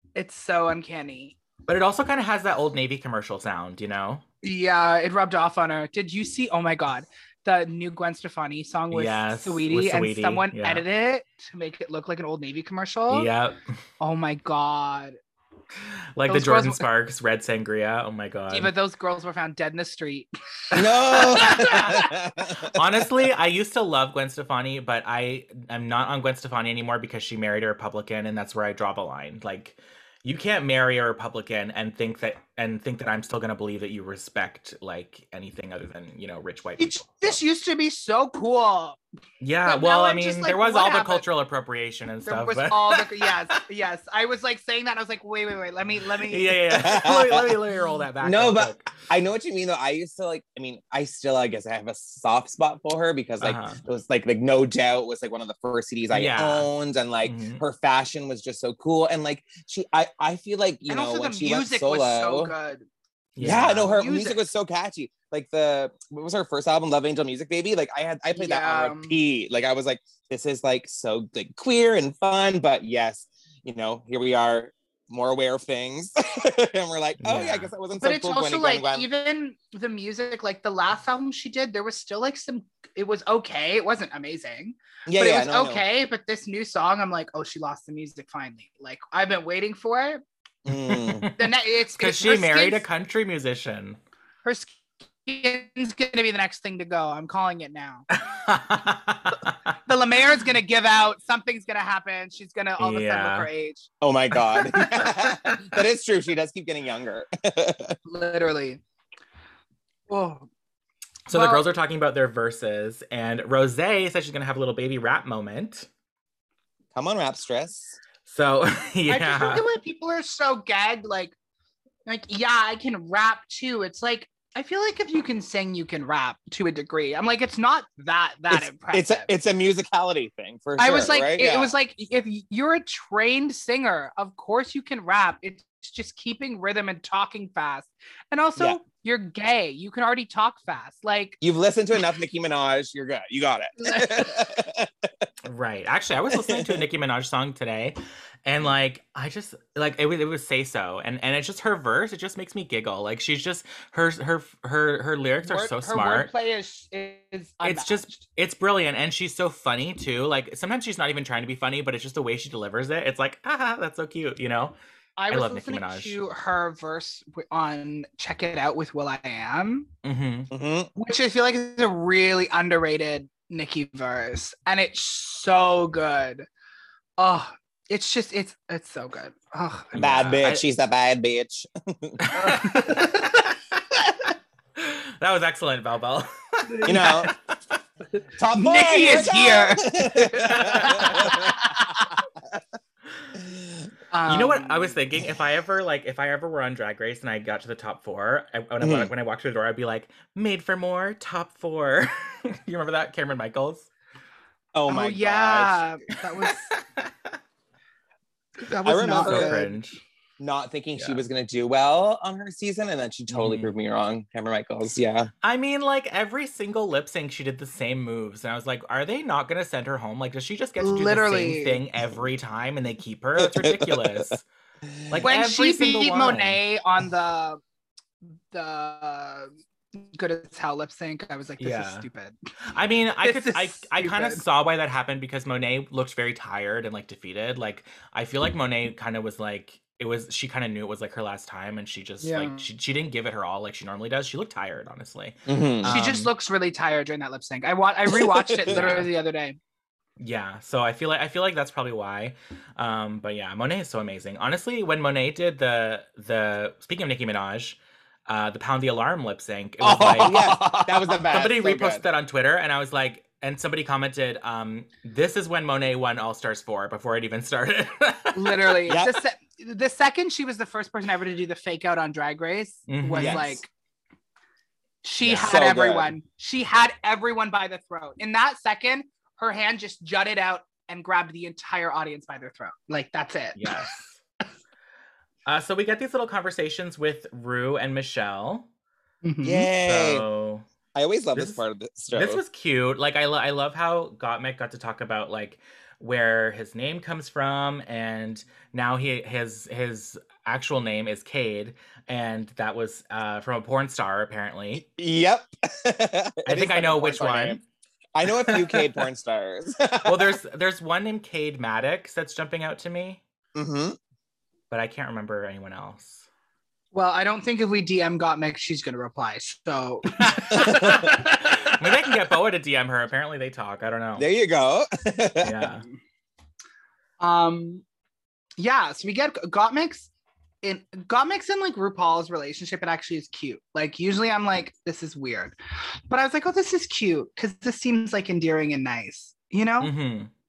it's so uncanny. But it also kind of has that old Navy commercial sound, you know? Yeah, it rubbed off on her. Did you see? Oh my god, the new Gwen Stefani song was Yes, with Sweetie, and Saweetie, someone yeah. Oh. edited it to make it look like an old Navy commercial. Yep. Oh my god. Like the Those girls Jordan were- Sparks Red Sangria. Oh my god. Diva, those girls were found dead in the street. No. Honestly, I used to love Gwen Stefani, but I am not on Gwen Stefani anymore because she married a Republican, and that's where I draw the line. Like, you can't marry a Republican and think that and think that I'm still gonna believe that you respect like anything other than you know rich white It's, people. this used to be so cool. yeah, but now well, I I'm mean, just there like, was what all the happened? cultural appropriation and There stuff. was but... all the yes, yes. I was like saying that. and I was like, wait, wait, wait. Let me, let me. yeah, yeah. yeah. let, me, let me let me roll that back. No, real but quick. I know what you mean though. I used to like, I mean, I still, I guess I have a soft spot for her because like Uh-huh. it was like like no doubt was like one of the first CDs I Yeah. owned and like Mm-hmm. Mhm. her fashion was just so cool. And like she I I feel like you and know also, when the she went music solo. was so good. yeah. no, her music. Music. was so catchy. Like the what was her first album, Love Angel Music Baby? Like I had I played that Yeah. on repeat. Like I was like, this is like so like queer and fun, but yes, you know, here we are more aware of things. and we're like, oh yeah, Yeah. I guess I wasn't so But it's cool also Gwenny, like Gwen, Gwen. even the music, like the last album she did, there was still like some. It was okay. It wasn't amazing, yeah, but yeah, it was no, no. okay. But this new song, I'm like, oh, she lost the music finally. Like I've been waiting for it. Mm. The ne- it's because it's- she her married a skin's- country musician. her skin's gonna be the next thing to go. I'm calling it now. the Lemaire is gonna give out. Something's gonna happen. She's gonna all of a sudden Yeah. look her age. Oh my god. that is true. She does keep getting younger. Literally. Oh, So the Well- girls are talking about their verses, and Rose says she's gonna have a little baby rap moment. Come on, rap stress. So I just yeah, think the way people are so gagged. Like, like yeah, I can rap too. It's like I feel like if you can sing, you can rap to a degree. I'm like, it's not that that it's, impressive. it's a it's a musicality thing for I sure. was like, right? it, Yeah. it was like if you're a trained singer, of course you can rap. It's just keeping rhythm and talking fast. And also, Yeah. you're gay. You can already talk fast. Like You've listened to enough Nicki Minaj. You're good. You got it. right. Actually, I was listening to a Nicki Minaj song today, and like I just like it was it was say so, and and it's just her verse. It just makes me giggle. Like she's just her her her her lyrics are word- so her smart. wordplay is is It's just- unmatched. It's brilliant, and she's so funny too. Like sometimes she's not even trying to be funny, but it's just the way she delivers it. It's like ah, that's so cute, you know. I, was love Nicki listening Minaj. to her verse w- on "Check It Out" with Will I Am, Mm-hmm. Mhm. which I feel like is a really underrated Nicki verse, and it's so good. Oh, it's just it's it's so good. Oh, Yeah, Bad bitch. I- She's a bad bitch. that was excellent, Bell Bell. You know. Top boy, Nicki is here. you know what I Um, was thinking? If I ever like, if I ever were on Drag Race and I got to the top four, I, when, I, Mhm. when I walked through the door, I'd be like, "Made for more, top four. you remember that, Cameron Michaels? oh my god. yeah, that was that was not remember- so good. cringe. Not thinking she Yeah. was gonna do well on her season, and then she totally Mhm. proved me wrong. Cameron Michaels. Yeah. I mean, like every single lip sync, she did the same moves, and I was like, "Are they not gonna send her home? Like, does she just get to do the Literally. same thing every time, and they keep her? It's ridiculous." Like when every she single beat one. Monet on the the good as hell lip sync, I was like, this Yeah. is stupid. I mean, I This could, I, is I kind of stupid. saw why that happened because Monet looked very tired and like defeated. Like, I feel like Monet kind of was like, it was, she kind of knew it was like her last time and she just, Yeah. like, she, she didn't give it her all like she normally does. She looked tired, honestly. Mhm. she just Um, looks really tired during that lip sync. I wa- I rewatched it literally Yeah. the other day. Yeah. So I feel like, I feel like that's probably why. Um, but yeah, Monet is so amazing. Honestly, when Monet did the, the, speaking of Nicki Minaj, uh, the Pound the Alarm lip sync, it was like, Oh, yes, that was the best. somebody So reposted good. that on Twitter, and I was like, and somebody commented, um, "This is when Monet won All Stars four before it even started." Literally, Yep. the, se- the second she was the first person ever to do the fake out on Drag Race Mhm. was Mm-hmm. Yes. like. She Yeah. had So good. everyone. She had everyone by the throat. In that second, her hand just jutted out and grabbed the entire audience by their throat. Like that's it. yes. Uh, so we get these little conversations with Rue and Michelle. Mhm. Yay. Mm-hmm. So I always love This this, is- part of the show. This was cute. Like I, lo- I love how Gottmik got to talk about like where his name comes from, and now he his his actual name is Cade, and that was uh, from a porn star apparently. Yep. "Oh, I think I know which one. I know a few Cade porn stars. well, there's there's one named Cade Maddox that's jumping out to me, hmm but I can't remember anyone else. Well, I don't think if we DM Gottmik, she's gonna reply. So Maybe I can get Boa to DM her. Apparently they talk. I don't know. There you go. yeah. um yeah, so we get Gottmik's in Gottmik's in like RuPaul's relationship, it actually is cute. Like usually I'm like, this is weird. But I was like, oh, this is cute, because this seems like endearing and nice, you Mm-hmm. know? hmm